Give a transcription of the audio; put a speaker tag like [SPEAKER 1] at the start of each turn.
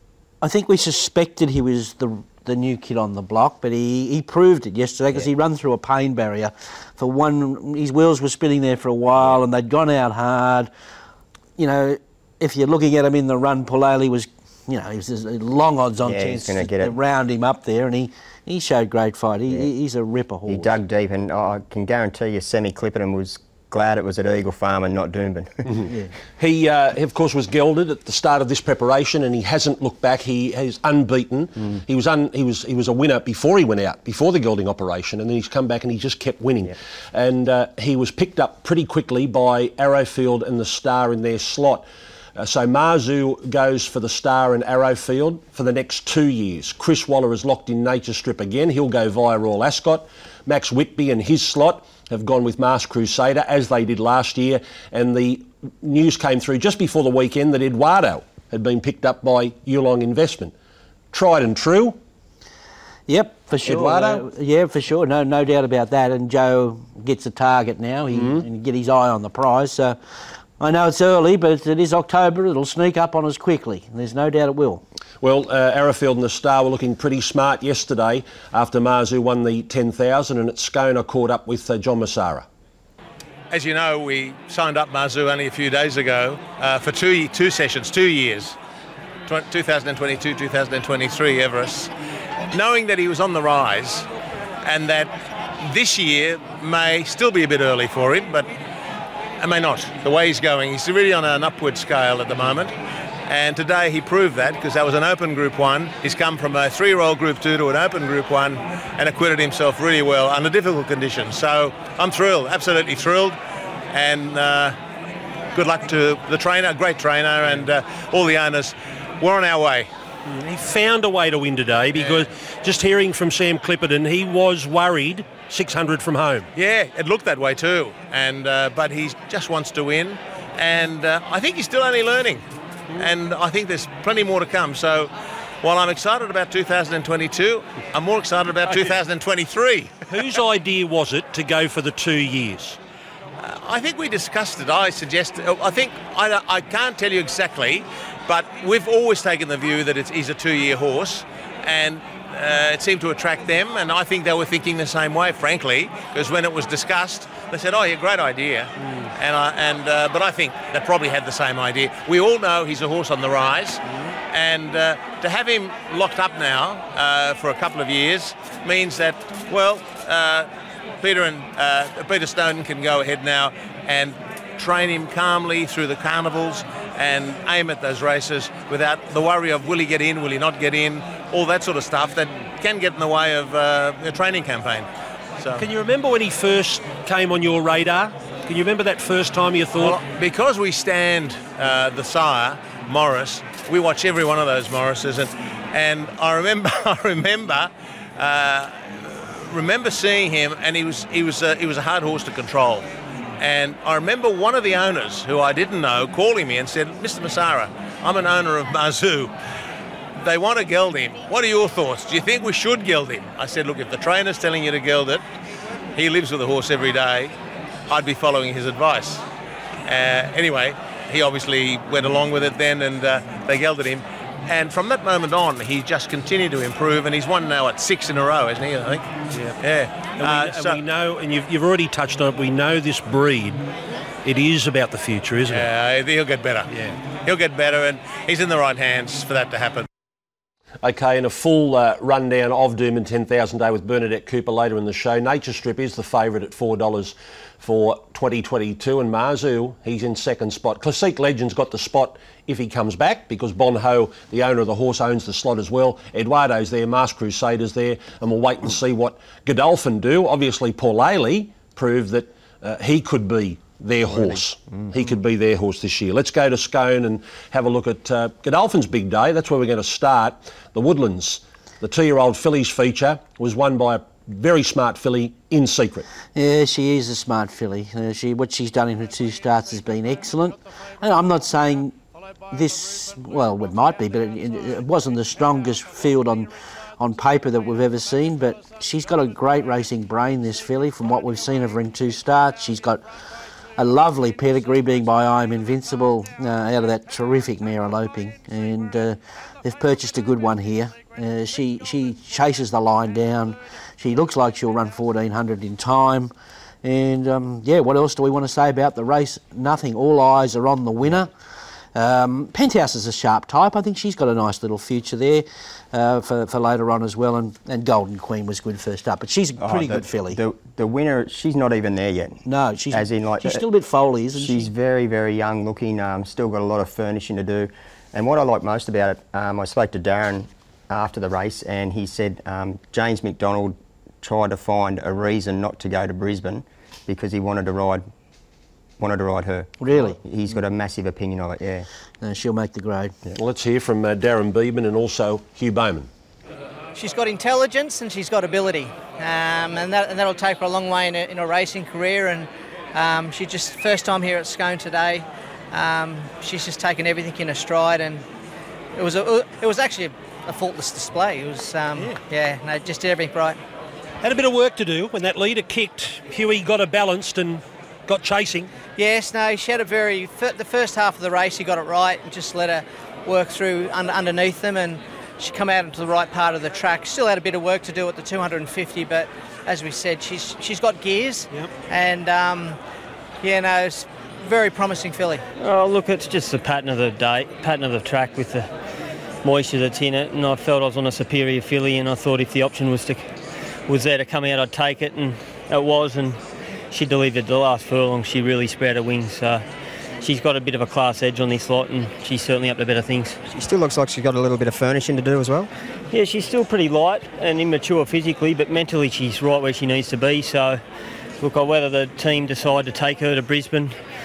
[SPEAKER 1] I think we suspected he was the the new kid on the block, but he, he proved it yesterday because he ran through a pain barrier. For one, his wheels were spinning there for a while, and they'd gone out hard. You know, if you're looking at him in the run, Paulele was, you know, he was a long odds on
[SPEAKER 2] Yeah, he's
[SPEAKER 1] chance
[SPEAKER 2] gonna
[SPEAKER 1] to,
[SPEAKER 2] get
[SPEAKER 1] to
[SPEAKER 2] it.
[SPEAKER 1] round him up there, and he, he showed great fight. He, he- he's a ripper horse.
[SPEAKER 2] He dug deep, and I can guarantee you, Sam Clipperton was glad it was at Eagle Farm and not Doomben.
[SPEAKER 3] He, uh, of course, was gelded at the start of this preparation, and he hasn't looked back. He is unbeaten. He was un, he was he was a winner before he went out, before the gelding operation, and then he's come back and he just kept winning. And uh, he was picked up pretty quickly by Arrowfield and the Star in their slot. Uh, so Mazu goes for the Star and Arrowfield for the next two years. Chris Waller is locked in Nature Strip again. He'll go via Royal Ascot. Max Whitby and his slot have gone with Masked Crusader as they did last year. And the news came through just before the weekend that Eduardo had been picked up by Yulong Investment. Tried and true.
[SPEAKER 1] Yep, for sure.
[SPEAKER 3] Eduardo?
[SPEAKER 1] Yeah, for sure. No, no doubt about that. And Joe gets a target now. He and get his eye on the prize. So I know it's early, but it is October. It'll sneak up on us quickly. There's no doubt it will.
[SPEAKER 3] Well, uh, Arrowfield and the Star were looking pretty smart yesterday after Mazu won the 10,000 and at Scone I caught up with uh, John Messara.
[SPEAKER 4] As you know, we signed up Mazu only a few days ago uh, for two, two sessions, two years, 2022, 2023 Everest, knowing that he was on the rise and that this year may still be a bit early for him, but it may not. The way he's going, he's really on an upward scale at the moment. And today he proved that because that was an open Group 1. He's come from a three-year-old Group 2 to an open Group 1 and acquitted himself really well under difficult conditions. So I'm thrilled, absolutely thrilled. And uh, good luck to the trainer, great trainer, and uh, all the owners. We're on our way.
[SPEAKER 3] He found a way to win today because just hearing from Sam Clipperton, he was worried 600 from home.
[SPEAKER 4] Yeah, it looked that way too. And uh, but he just wants to win, and uh, I think he's still only learning, and I think there's plenty more to come. So while I'm excited about 2022, I'm more excited about 2023.
[SPEAKER 3] Whose idea was it to go for the two years?
[SPEAKER 4] I think we discussed it. I suggest. I think I, I can't tell you exactly, but we've always taken the view that it's, he's a two-year horse, and uh, it seemed to attract them. And I think they were thinking the same way, frankly, because when it was discussed, they said, "Oh, yeah, great idea." And I, and uh, but I think they probably had the same idea. We all know he's a horse on the rise, and uh, to have him locked up now uh, for a couple of years means that well. Uh, Peter and uh, Peter Snowden can go ahead now and train him calmly through the carnivals and aim at those races without the worry of will he get in, will he not get in, all that sort of stuff that can get in the way of uh, a training campaign. So.
[SPEAKER 3] Can you remember when he first came on your radar? Can you remember that first time you thought,
[SPEAKER 4] Well, because we stand uh, the sire, Maurice, we watch every one of those Maurices, and and I remember I remember uh, remember seeing him, and he was he was a, he was a hard horse to control. And I remember one of the owners, who I didn't know, calling me and said, "Mr. Messara, I'm an owner of Mazu. They want to geld him. What are your thoughts? Do you think we should geld him? I said, look, if the trainer's telling you to geld it, he lives with the horse every day. I'd be following his advice. Uh, anyway, he obviously went along with it then, and uh, they gelded him. And from that moment on, he just continued to improve, and he's won now at six in a row, hasn't he? I think.
[SPEAKER 3] Yeah.
[SPEAKER 4] Yeah.
[SPEAKER 3] And, we,
[SPEAKER 4] Uh,
[SPEAKER 3] and
[SPEAKER 4] so-
[SPEAKER 3] we know, and you've, you've already touched on it, we know this breed, it is about the future, isn't it?
[SPEAKER 4] Yeah, he'll get better.
[SPEAKER 3] Yeah.
[SPEAKER 4] He'll get better, and he's in the right hands for that to happen.
[SPEAKER 3] Okay, and a full uh, rundown of Doomben 10,000 Day with Bernadette Cooper later in the show. Nature Strip is the favourite at $4 for 2022, and Mazu, he's in second spot. Classique Legend's got the spot if he comes back, because Bon Ho, the owner of the horse, owns the slot as well. Eduardo's there, Mask Crusader's there, and we'll wait and see what Godolphin do. Obviously, Paulele proved that uh, he could be their horse. He could be their horse this year. Let's go to Scone and have a look at uh, Godolphin's big day. That's where we're going to start. The Woodlands, the two-year-old fillies feature, was won by a very smart filly in secret.
[SPEAKER 1] Yeah, she is a smart filly. Uh, she what she's done in her two starts has been excellent. And I'm not saying this. Well, it might be, but it, it wasn't the strongest field on on paper that we've ever seen. But she's got a great racing brain. This filly, from what we've seen of her in two starts, she's got a lovely pedigree, being by I Am Invincible uh, out of that terrific mare eloping, and uh, they've purchased a good one here. Uh, she she chases the line down. She looks like she'll run 1400 in time. And um, yeah, what else do we want to say about the race? Nothing. All eyes are on the winner. Um, Penthouse is a sharp type. I think she's got a nice little future there uh, for, for later on as well. And, and Golden Queen was good first up, but she's a pretty
[SPEAKER 2] Oh, the,
[SPEAKER 1] good filly.
[SPEAKER 2] The, the winner, she's not even there yet.
[SPEAKER 1] no, she's
[SPEAKER 2] As in, like,
[SPEAKER 1] she's
[SPEAKER 2] uh,
[SPEAKER 1] still a bit foley, isn't
[SPEAKER 2] She's
[SPEAKER 1] she?
[SPEAKER 2] very, very young looking, um, still got a lot of furnishing to do. And what I like most about it, um, I spoke to Darren after the race and he said um, James McDonald tried to find a reason not to go to Brisbane because he wanted to ride wanted to ride her.
[SPEAKER 1] Really?
[SPEAKER 2] He's got a massive opinion of it, yeah.
[SPEAKER 1] No, she'll make the grade.
[SPEAKER 3] Well, let's hear from uh, Darren Beadman and also Hugh Bowman.
[SPEAKER 5] She's got intelligence and she's got ability, um, and, that, and that'll take her a long way in a, in a racing career. And um, she just first time here at Scone today. Um, she's just taken everything in her stride, and it was a, it was actually a, a faultless display. It was um, yeah. no, just did everything right.
[SPEAKER 3] Had a bit of work to do when that leader kicked. Huey got her balanced and got chasing.
[SPEAKER 5] Yes, no, she had a very the first half of the race. She got it right and just let her work through under, underneath them, and she come out into the right part of the track. Still had a bit of work to do at the 250, but as we said, she's she's got gears,
[SPEAKER 3] Yep.
[SPEAKER 5] and um, yeah, no, it's very promising filly.
[SPEAKER 6] Oh, look, it's just the pattern of the day, pattern of the track with the moisture that's in it, and I felt I was on a superior filly, and I thought if the option was to was there to come out, I'd take it, and it was, and she delivered the last furlong. She really spread her wings. So she's got a bit of a class edge on this lot, and she's certainly up to better things.
[SPEAKER 2] She still looks like she's got a little bit of furnishing to do as well.
[SPEAKER 6] Yeah, she's still pretty light and immature physically, but mentally she's right where she needs to be. So, look, whether the team decide to take her to Brisbane